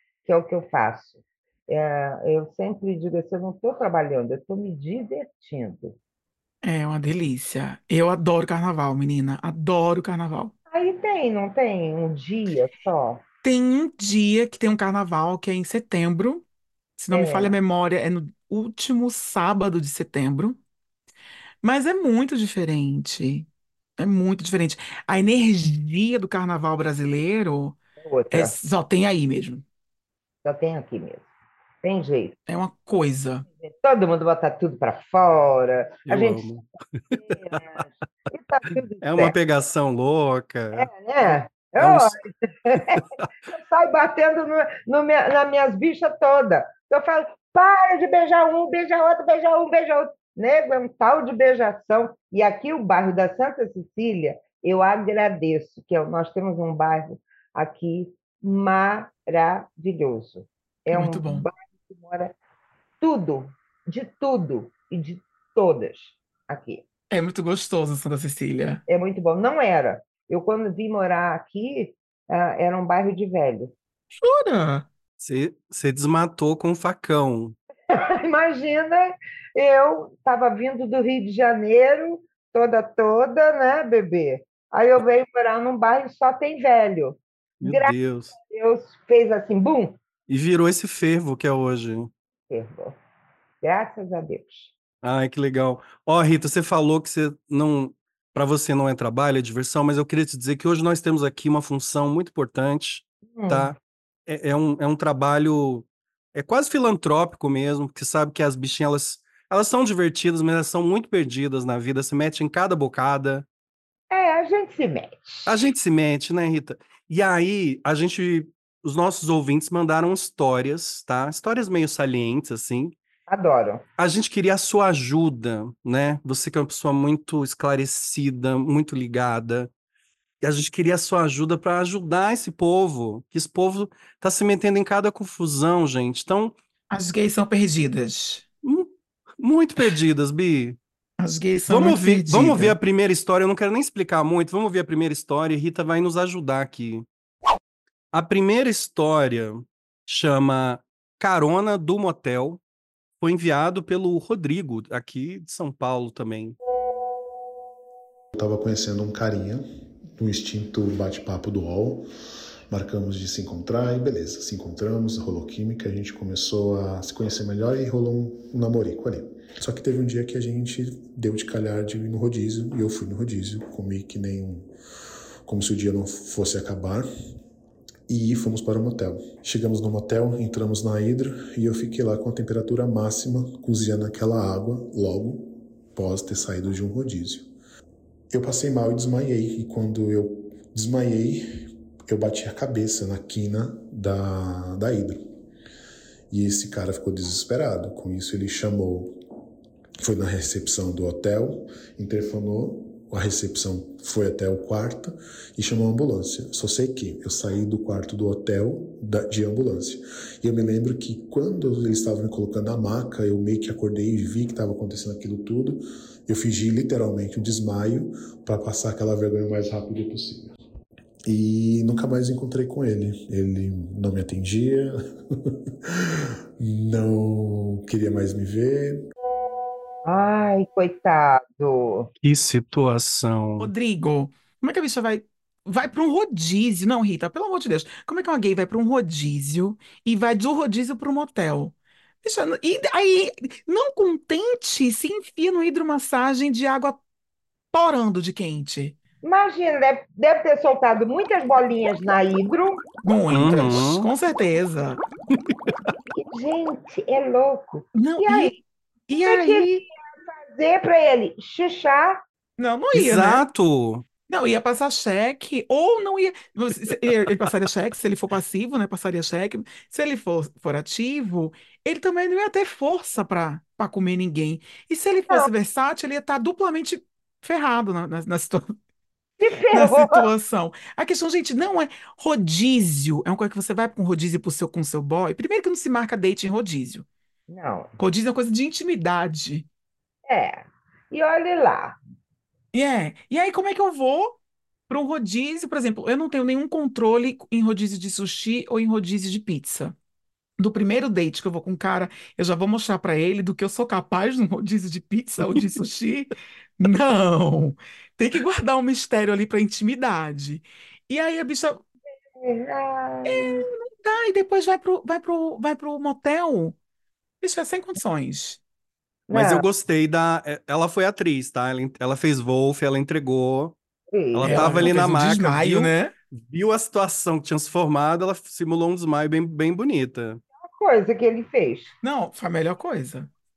que é o que eu faço. É, Eh, eu sempre digo assim, eu não estou trabalhando, eu estou me divertindo. É uma delícia. Eu adoro carnaval, menina. Adoro carnaval. Aí tem, não tem um dia só. Tem um dia que tem um carnaval que é em setembro. Se não me É. falha a memória, é no último sábado de setembro. Mas é muito diferente. É muito diferente. A energia do carnaval brasileiro é Outra, só tem aí mesmo. só tem aqui mesmo. Tem jeito. É uma coisa. Todo mundo bota tudo para fora. A Eu gente amo. e tá tudo É uma certo, pegação louca. né? É, um- Eu, eu saio batendo no, no minha- nas minhas bichas todas. Eu falo, para de beijar um, beija outro, beija um, beija outro. Nego, é um tal de beijação. E aqui o bairro da Santa Cecília, eu agradeço, que é o- nós temos um bairro aqui maravilhoso. É Muito um bom. bairro que mora tudo, de tudo e de todas aqui. É muito gostoso, Santa Cecília. É muito bom. Não era. Eu, quando vim morar aqui, ah, era um bairro de velho. Jura? Você você desmatou com um facão. Imagina, eu estava vindo do Rio de Janeiro, toda, toda, né, bebê? Aí eu venho morar num bairro que só tem velho. Meu Gra- Deus. Deus fez assim, bum, E virou esse fervo que é hoje. fervou. Graças a Deus. Ai, que legal. Ó, Rita, você falou que você não, para você não é trabalho, é diversão, mas eu queria te dizer que hoje nós temos aqui uma função muito importante, Hum, tá? É, é um, é um trabalho, é quase filantrópico mesmo, porque sabe que as bichinhas, elas, elas são divertidas, mas elas são muito perdidas na vida, se mete em cada bocada. É, a gente se mete. A gente se mete, né, Rita? E aí, a gente, os nossos ouvintes mandaram histórias, tá? Histórias meio salientes, assim, Adoro. a gente queria a sua ajuda, né? Você que é uma pessoa muito esclarecida, muito ligada. E a gente queria a sua ajuda para ajudar esse povo, que esse povo está se metendo em cada confusão, gente. Estão As gays são perdidas. mu- muito perdidas, Bi. As gays são Vamos muito ouvir, vamos ouvir a perdidas. primeira história. Eu não quero nem explicar muito. Vamos ouvir a primeira história e Rita vai nos ajudar aqui. A primeira história chama Carona do Motel. Foi enviado pelo Rodrigo, aqui de São Paulo também. Eu tava conhecendo um carinha no extinto bate-papo do UOL. Marcamos de se encontrar e beleza, se encontramos, rolou química, a gente começou a se conhecer melhor e rolou um, um namorico ali. Só que teve um dia que a gente deu de calhar de ir no rodízio e eu fui no rodízio, comi que nem um. como se o dia não fosse acabar. E fomos para o motel. Chegamos no motel, entramos na hidro e eu fiquei lá com a temperatura máxima, cozinhando aquela água logo após ter saído de um rodízio. Eu passei mal e desmaiei. E quando eu desmaiei, eu bati a cabeça na quina da, da hidro. E esse cara ficou desesperado. Com isso, ele chamou. Foi na recepção do hotel, interfonou. A recepção foi até o quarto e chamou a ambulância. Só sei que eu saí do quarto do hotel da- de ambulância. E eu me lembro que quando eles estavam me colocando na maca, eu meio que acordei e vi que estava acontecendo aquilo tudo. Eu fingi literalmente um desmaio para passar aquela vergonha o mais rápido possível. E nunca mais encontrei com ele. Ele não me atendia, não queria mais me ver. Ai, coitado. Que situação. Rodrigo, como é que a bicha vai. Vai para um rodízio. Não, Rita, pelo amor de Deus. Como é que uma gay vai para um rodízio e vai do rodízio para um motel? Bicha, não- e aí, não contente, se enfia no hidromassagem de água torando de quente. Imagina, deve, deve ter soltado muitas bolinhas na hidro. Muitas, Uhum. com certeza. E, Gente, é louco. Não, E aí? e O que que aí? Dizer para ele, chuchar, Não, não ia, né? Exato. Não, ia passar cheque, ou não ia. se- se- Ele passaria cheque, se ele for passivo, né? Passaria cheque. Se ele for, for ativo, ele também não ia ter força para para comer ninguém. E se ele fosse versátil, ele ia estar duplamente ferrado na, na, na situa- se na ferrou. situação. A questão, gente, não é rodízio. É uma coisa que você vai com rodízio pro seu, com seu boy. Primeiro que não se marca date em rodízio. Não, Rodízio é uma coisa de intimidade. é. E olhe lá. E É. E aí, como é que eu vou para um rodízio? Por exemplo, eu não tenho nenhum controle em rodízio de sushi ou em rodízio de pizza. do primeiro date que eu vou com um cara, eu já vou mostrar pra ele do que eu sou capaz num rodízio de pizza ou de sushi. Não! Tem que guardar um mistério ali pra intimidade. E aí a bicha, tá, e depois vai pro, vai pro, vai pro motel. Bicho, é sem condições. Mas eu gostei da. é, Ela foi atriz, tá? Ela, en- ela fez Wolf, ela entregou, é ela tá Ela tava ali fez na um maca, desmaio, viu? né? viu a situação que tinha se formado, ela simulou um desmaio bem, bem bonita. coisa que ele fez. Não, foi a melhor coisa.